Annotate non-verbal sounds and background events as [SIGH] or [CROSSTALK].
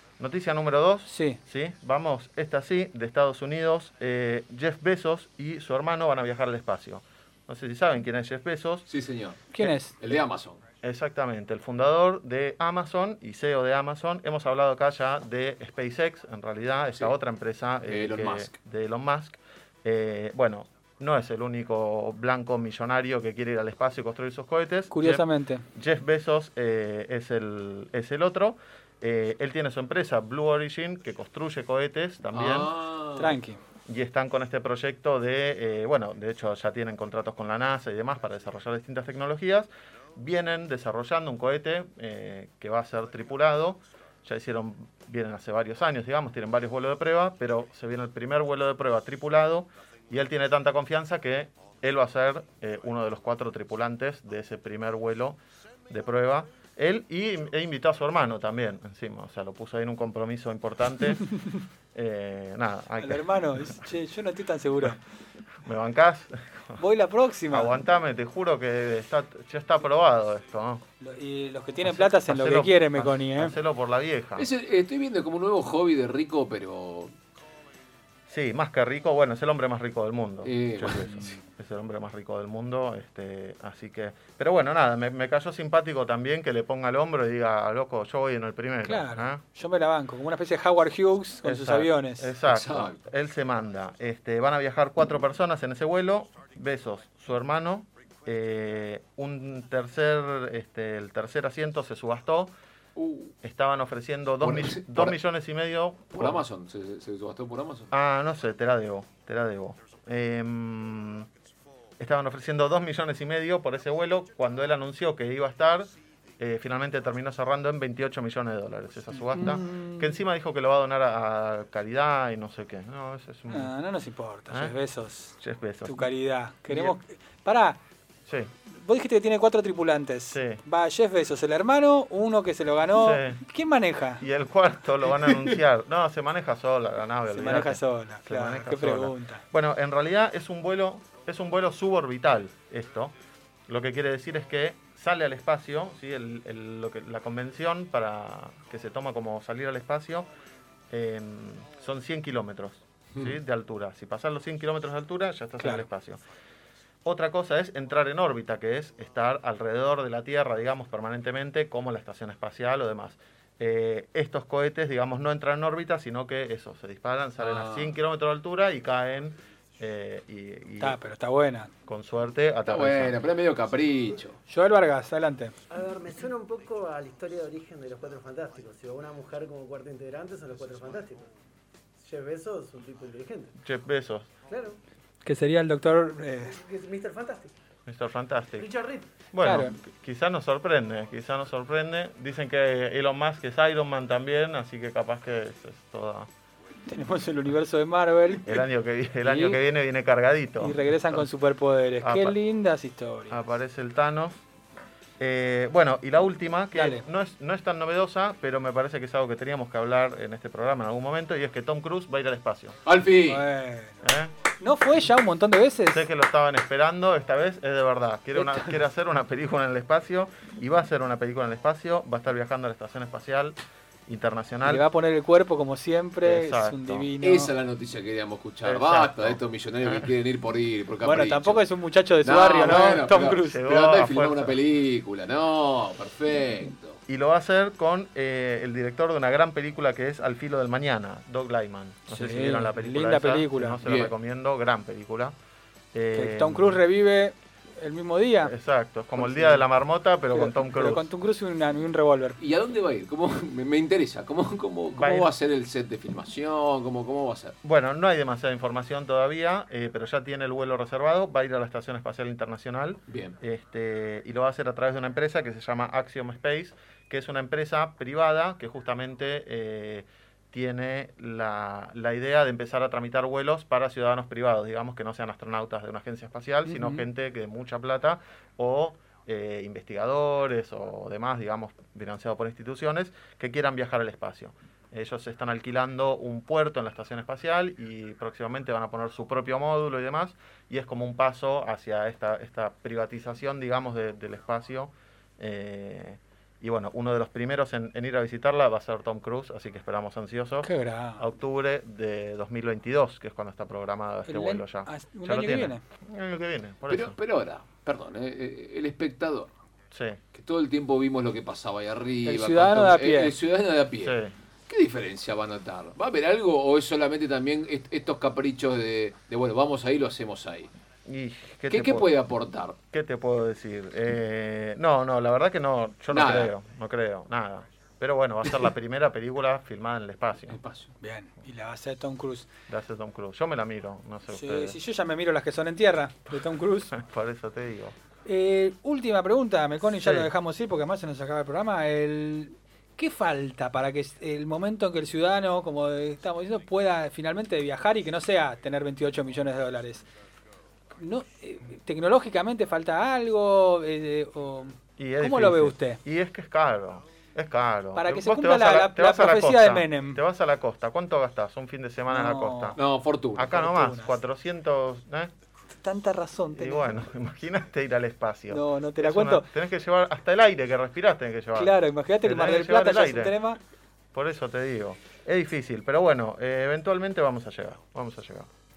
Noticia número 2, Sí, ¿sí? Vamos, esta sí, de Estados Unidos. Eh, Jeff Bezos y su hermano van a viajar al espacio. No sé si saben quién es Jeff Bezos. Sí, señor. ¿quién es? El de Amazon. Exactamente, el fundador de Amazon y CEO de Amazon. Hemos hablado acá ya de SpaceX, en realidad, esa Sí. otra empresa eh, De Elon Musk. de Elon Musk. Eh, bueno, no es el único blanco millonario que quiere ir al espacio y construir sus cohetes. Jeff- Curiosamente. Jeff Bezos eh, es, el, es el otro. Eh, él tiene su empresa, Blue Origin, que construye cohetes también. Ah, Tranqui. Y están con este proyecto de, eh, bueno, de hecho ya tienen contratos con la NASA y demás para desarrollar distintas tecnologías. Vienen desarrollando un cohete eh, que va a ser tripulado. Ya hicieron, vienen hace varios años, digamos, tienen varios vuelos de prueba, pero se viene el primer vuelo de prueba tripulado y él tiene tanta confianza que él va a ser eh, uno de los cuatro tripulantes de ese primer vuelo de prueba. Él y e invitó a su hermano también, encima, o sea, lo puso ahí en un compromiso importante. Eh, nada, hay El que- hermano, es- che, yo no estoy tan [LAUGHS] seguro. ¿Me bancás? Voy la Ah, próxima. Aguantame, te juro que está, ya está aprobado esto. ¿no? Lo- Y los que tienen plata hacen lo que Hacelo- quieren, ha- Meconi, ¿eh? hacelo por la vieja. Es el- estoy viendo como un nuevo hobby de rico, pero. Sí, más que rico, bueno, es el hombre más rico del mundo. Eh, Jeff bueno, Bezos. sí. Es el hombre más rico del mundo, este, así que... Pero bueno, nada, me, me cayó simpático también que le ponga al hombro y diga, "Ah, loco, yo voy en el primero. Claro. ¿eh? Yo me la banco, como una especie de Howard Hughes con sus Exacto, aviones. Exacto. Exacto. Él se manda. Este, van a viajar cuatro personas en ese vuelo. Besos, su hermano. eh, un tercer, este, el tercer asiento se subastó. Uh, Estaban ofreciendo dos, Por- mil- por- dos millones y medio. por Amazon. ¿Se, se subastó por Amazon? Ah, no sé, te la debo. Te la debo. Em, estaban ofreciendo dos millones y medio por ese vuelo. Cuando él anunció que iba a estar, eh, finalmente terminó cerrando en 28 millones de dólares esa Mm. subasta. Que encima dijo que lo va a donar a, a caridad y no sé qué. No, ese es un. Ah, no nos importa, ¿Eh? Jeff Bezos. Jeff Bezos. Tu caridad. Queremos. Pará, Sí, vos dijiste que tiene cuatro tripulantes. Sí. Va Jeff Bezos, el hermano, uno que se lo ganó. Sí. ¿Quién maneja? y el cuarto lo van a anunciar. No, se maneja sola la nave. se olvídate. maneja sola. Se Claro, maneja qué sola. pregunta. Bueno, en realidad es un vuelo, es un vuelo suborbital esto. Lo que quiere decir es que sale al espacio, ¿sí? El- el- lo que, la convención para que se toma como salir al espacio eh, son 100 kilómetros ¿sí? Mm. de altura. Si pasas los 100 kilómetros de altura, ya estás en el Claro. espacio. Otra cosa es entrar en órbita, que es estar alrededor de la Tierra, digamos, permanentemente, como la estación espacial o demás. Eh, estos cohetes, digamos, no entran en órbita, sino que eso, se disparan, salen Ah. a 100 kilómetros de altura y caen, eh, y, y Está, pero está buena. con suerte Está aterrizan. bueno, pero es medio capricho. Joel Vargas, adelante. A ver, me suena un poco a la historia de origen de los Cuatro Fantásticos. Si va una mujer como cuarta integrante son los Cuatro Fantásticos. Jeff Bezos es un tipo inteligente. Jeff Bezos, Claro, Que sería el doctor. eh, que es Mr. Fantastic. Mr. Fantastic. Richard Reed. Bueno, Claro. qui- quizás nos sorprende, quizás nos sorprende. Dicen que Elon Musk es Iron Man también, así que capaz que es, es toda... [LAUGHS] tenemos el universo de Marvel. El año que, vi- el año Y- que viene viene cargadito. Y regresan con superpoderes. Ah, Qué pa- lindas historias. Aparece el Thanos. Eh, bueno, y la última, que Dale. no es, no es tan novedosa, pero me parece que es algo que teníamos que hablar en este programa en algún momento, y es que Tom Cruise va a ir al espacio. Al fin. Bueno. ¿eh? ¿No fue ya un montón de veces? Sé que lo estaban esperando, esta vez es de verdad. Quiere, una- quiere hacer una película en el espacio, y va a hacer una película en el espacio, va a estar viajando a la estación espacial. internacional. Le va a poner el cuerpo como siempre, es un Exacto. divino. Esa es la noticia que queríamos escuchar. Exacto. Basta de estos millonarios que quieren ir por ir, por capricho. Bueno, tampoco es un muchacho de su No, barrio, ¿no? bueno, Tom pero- Cruise. Llegó Pero andá a y filmá fuerza. una película. No, perfecto. Y lo va a hacer con eh, el director de una gran película que es Al filo del mañana, Doug Lyman. No sé Sí, si vieron la película. linda esa, película. No se Bien. lo recomiendo, gran película. Que Eh, Tom Cruise revive el mismo día, Exacto, es como el día de la marmota, pero, con Tom Cruise. pero con Tom Cruise y, una- y un revólver. ¿Y a dónde va a ir? ¿Cómo, [LAUGHS] me, me interesa. ¿Cómo, cómo, cómo Va a ir- va a ser el set de filmación? ¿Cómo, cómo va a ser? Bueno, no hay demasiada información todavía, eh, pero ya tiene el vuelo reservado. Va a ir a la Estación Espacial Internacional. Bien. Este, y lo va a hacer a través de una empresa que se llama Axiom Space, que es una empresa privada que justamente eh, tiene la, la idea de empezar a tramitar vuelos para ciudadanos privados, digamos que no sean astronautas de una agencia espacial, sino Ujú. gente que de mucha plata o eh, investigadores o demás, digamos, financiado por instituciones, que quieran viajar al espacio. Ellos están alquilando un puerto en la estación espacial y próximamente van a poner su propio módulo y demás. Y es como un paso hacia esta, esta privatización, digamos, de- del espacio. Eh, y bueno, uno de los primeros en, en ir a visitarla va a ser Tom Cruise, así que esperamos ansioso. Qué A grande. octubre de 2022, que es cuando está programado este El vuelo año- ya. ah, un Ya lo año que tiene. viene. El año que viene, por Pero, eso. pero ahora, perdón, eh, eh, el espectador, Sí, que todo el tiempo vimos lo que pasaba ahí arriba. El con ciudadano todo- de a pie. El, el ciudadano de a pie. sí. ¿Qué diferencia va a notar? ¿Va a haber algo o es solamente también est- estos caprichos de, de, bueno, vamos ahí, lo hacemos ahí? Y, ¿Qué, te qué puedo- puede aportar? ¿Qué te puedo decir? Eh, no, no, la verdad que no, yo no Nada. creo, no creo, nada. Pero bueno, va a ser la primera película filmada en el espacio, Espacio. Bien, y la va a hacer Tom Cruise. gracias Tom Cruise. Yo me la miro, no sé Sí, ustedes. sí, yo ya me miro las que son en tierra de Tom [LAUGHS] Cruise. Por eso te digo. Eh, última pregunta, Meconi, ya Sí. lo dejamos ir porque además se nos acaba el programa. El, ¿Qué falta para que el momento en que el ciudadano, como estamos diciendo, pueda finalmente viajar y que no sea tener 28 millones de dólares? No, eh, ¿Tecnológicamente falta algo? Eh, o- Y es ¿Cómo lo ve difícil. usted? Y es que es caro, es caro. Para que se Vos te cumpla vas a la- la- te la vas a profecía de costa, Menem. Te vas a la costa, ¿cuánto gastás un fin de semana en No. la costa? No, fortuna. Acá nomás, fortunas. 400, ¿eh? Tanta razón Y tenés. bueno, [LAUGHS] imagínate ir al espacio. No, no te la Es una- cuento. tenés que llevar hasta el aire que respirás, tenés que llevar. Claro, imagínate que Te Mar tenés del que llevar Plata el ya es un aire. tema. Por eso te digo. Es difícil, pero bueno, eh, eventualmente vamos a llegar. Vamos a llegar.